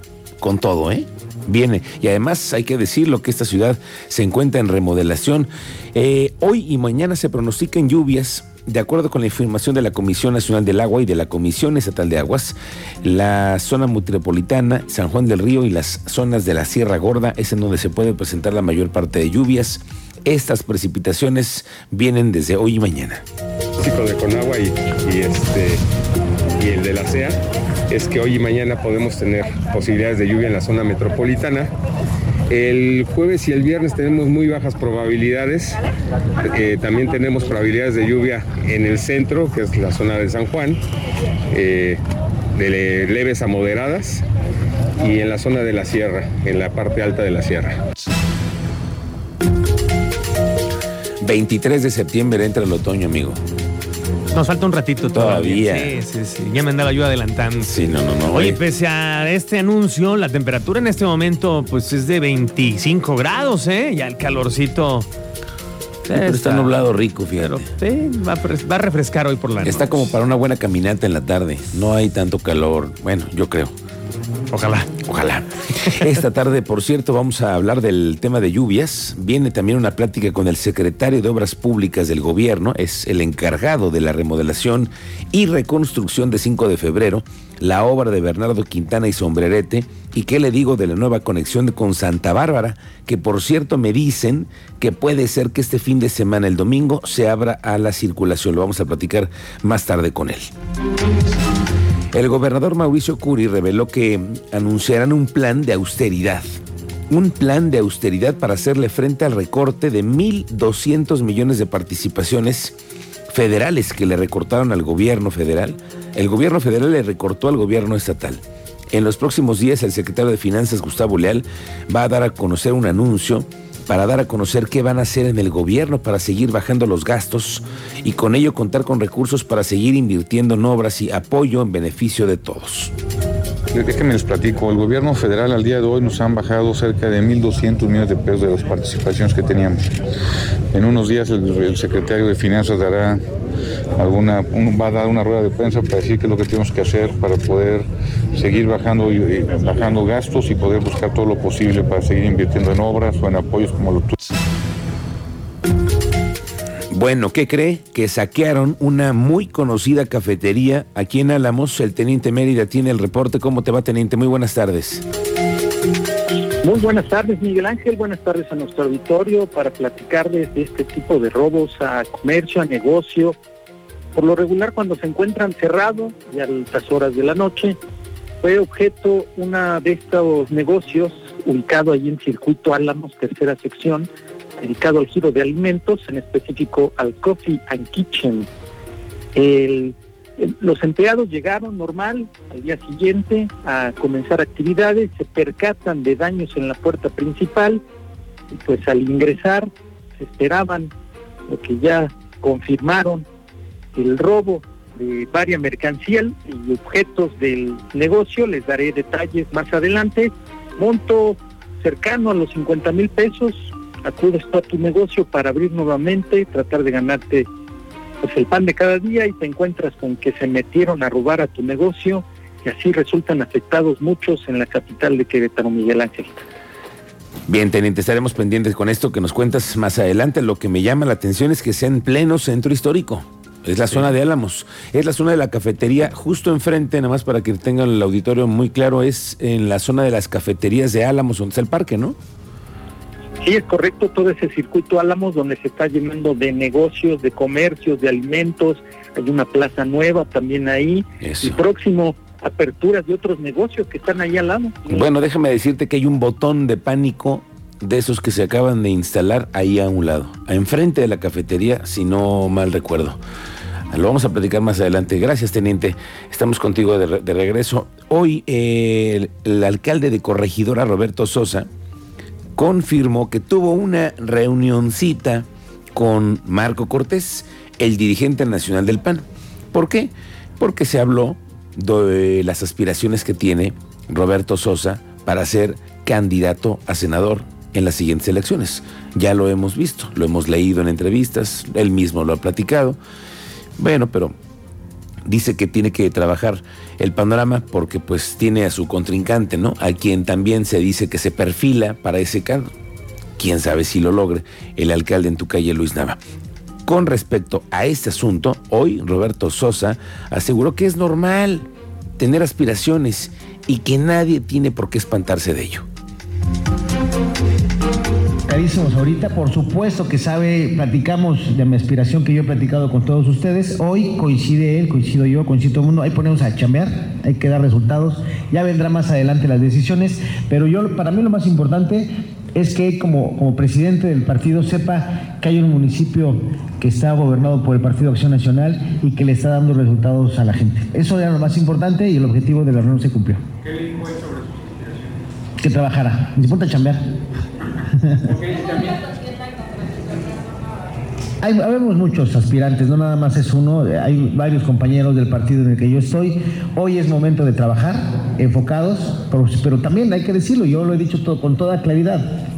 con todo, ¿eh? Viene. Y además hay que decirlo que esta ciudad se encuentra en remodelación. Eh, hoy y mañana se pronostican lluvias. De acuerdo con la información de la Comisión Nacional del Agua y de la Comisión Estatal de Aguas, la zona metropolitana, San Juan del Río y las zonas de la Sierra Gorda es en donde se puede presentar la mayor parte de lluvias. Estas precipitaciones vienen desde hoy y mañana. de Conagua y, este, y el de la CEA es que hoy y mañana podemos tener posibilidades de lluvia en la zona metropolitana. El jueves y el viernes tenemos muy bajas probabilidades. Eh, también tenemos probabilidades de lluvia en el centro, que es la zona de San Juan, eh, de leves a moderadas, y en la zona de la sierra, en la parte alta de la sierra. 23 de septiembre entra el otoño, amigo. Nos falta un ratito todavía. Sí, sí, sí. Ya me andaba yo adelantando. Sí, no, no, no. Oye, pese a este anuncio, la temperatura en este momento pues es de 25 grados, ¿eh? Ya el calorcito... Pero está, nublado rico, fíjate. sí, va a, refrescar hoy por la noche. Está como para una buena caminata en la tarde. No hay tanto calor. Bueno, yo creo. Ojalá. Ojalá. Esta tarde, por cierto, vamos a hablar del tema de lluvias. Viene también una plática con el secretario de Obras Públicas del gobierno, es el encargado de la remodelación y reconstrucción de 5 de febrero, la obra de Bernardo Quintana y Sombrerete. ¿Y qué le digo de la nueva conexión con Santa Bárbara? Que por cierto me dicen que puede ser que este fin de semana, el domingo, se abra a la circulación. Lo vamos a platicar más tarde con él. El gobernador Mauricio Curi reveló que anunciarán un plan de austeridad. Un plan de austeridad para hacerle frente al recorte de 1.200 millones de participaciones federales que le recortaron al gobierno federal. El gobierno federal le recortó al gobierno estatal. En los próximos días el secretario de Finanzas, Gustavo Leal, va a dar a conocer un anuncio para dar a conocer qué van a hacer en el gobierno para seguir bajando los gastos y con ello contar con recursos para seguir invirtiendo en obras y apoyo en beneficio de todos. Déjenme les platico, el gobierno federal al día de hoy nos han bajado cerca de 1.200 millones de pesos de las participaciones que teníamos. En unos días el, secretario de Finanzas dará alguna, va a dar una rueda de prensa para decir qué es lo que tenemos que hacer para poder seguir bajando, bajando gastos y poder buscar todo lo posible para seguir invirtiendo en obras o en apoyos como los bueno, ¿qué cree? Que saquearon una muy conocida cafetería aquí en Álamos. El teniente Mérida tiene el reporte. ¿Cómo te va, teniente? Muy buenas tardes. Muy buenas tardes, Miguel Ángel. Buenas tardes a nuestro auditorio para platicarles de este tipo de robos a comercio, a negocio. Por lo regular, cuando se encuentran cerrados y a altas horas de la noche, fue objeto una de estos negocios ubicado allí en Circuito Álamos, tercera sección, dedicado al giro de alimentos, en específico al Coffee and Kitchen. los empleados llegaron normal al día siguiente a comenzar actividades, se percatan de daños en la puerta principal y pues al ingresar se esperaban lo que ya confirmaron el robo de varias mercancías y objetos del negocio, les daré detalles más adelante, monto cercano a los 50 mil pesos, acudes a tu negocio para abrir nuevamente, tratar de ganarte pues, el pan de cada día y te encuentras con que se metieron a robar a tu negocio y así resultan afectados muchos en la capital de Querétaro, Miguel Ángel. Bien, teniente, estaremos pendientes con esto que nos cuentas más adelante. Lo que me llama la atención es que sea en pleno centro histórico. Es la zona de Álamos. Es la zona de la cafetería, justo enfrente, nada más para que tengan el auditorio muy claro, es en la zona de las cafeterías de Álamos, donde está el parque, ¿no? Sí, es correcto, todo ese circuito Álamos donde se está llenando de negocios, de comercios, de alimentos. Hay una plaza nueva también ahí. Y próximo aperturas de otros negocios que están ahí al lado. Bueno, déjame decirte que hay un botón de pánico de esos que se acaban de instalar ahí a un lado, enfrente de la cafetería, si no mal recuerdo. Lo vamos a platicar más adelante. Gracias, teniente. Estamos contigo de, regreso. Hoy eh, el, alcalde de Corregidora, Roberto Sosa, confirmó que tuvo una reunioncita con Marco Cortés, el dirigente nacional del PAN. ¿Por qué? Porque se habló de las aspiraciones que tiene Roberto Sosa para ser candidato a senador en las siguientes elecciones. Ya lo hemos visto, lo hemos leído en entrevistas, él mismo lo ha platicado. Bueno, pero dice que tiene que trabajar el panorama porque pues tiene a su contrincante, ¿no? A quien también se dice que se perfila para ese cargo. Quién sabe si lo logre el alcalde en tu calle Luis Nava. Con respecto a este asunto, hoy Roberto Sosa aseguró que es normal tener aspiraciones y que nadie tiene por qué espantarse de ello carísimos ahorita. Por supuesto que sabe, platicamos de mi aspiración que yo he platicado con todos ustedes. Hoy coincide él, coincido yo, coincide todo el mundo. Ahí ponemos a chambear, hay que dar resultados. Ya vendrá más adelante las decisiones. Pero yo, para mí lo más importante es que como, como presidente del partido sepa que hay un municipio que está gobernado por el Partido Acción Nacional y que le está dando resultados a la gente. Eso era lo más importante y el objetivo de la reunión se cumplió. ¿Qué le dijo sobre sus aspiraciones? Que trabajara. Me a chambear. Hay, habemos muchos aspirantes, no nada más es uno, hay varios compañeros del partido en el que yo estoy. Hoy es momento de trabajar, enfocados, pero, también hay que decirlo, yo lo he dicho con toda claridad.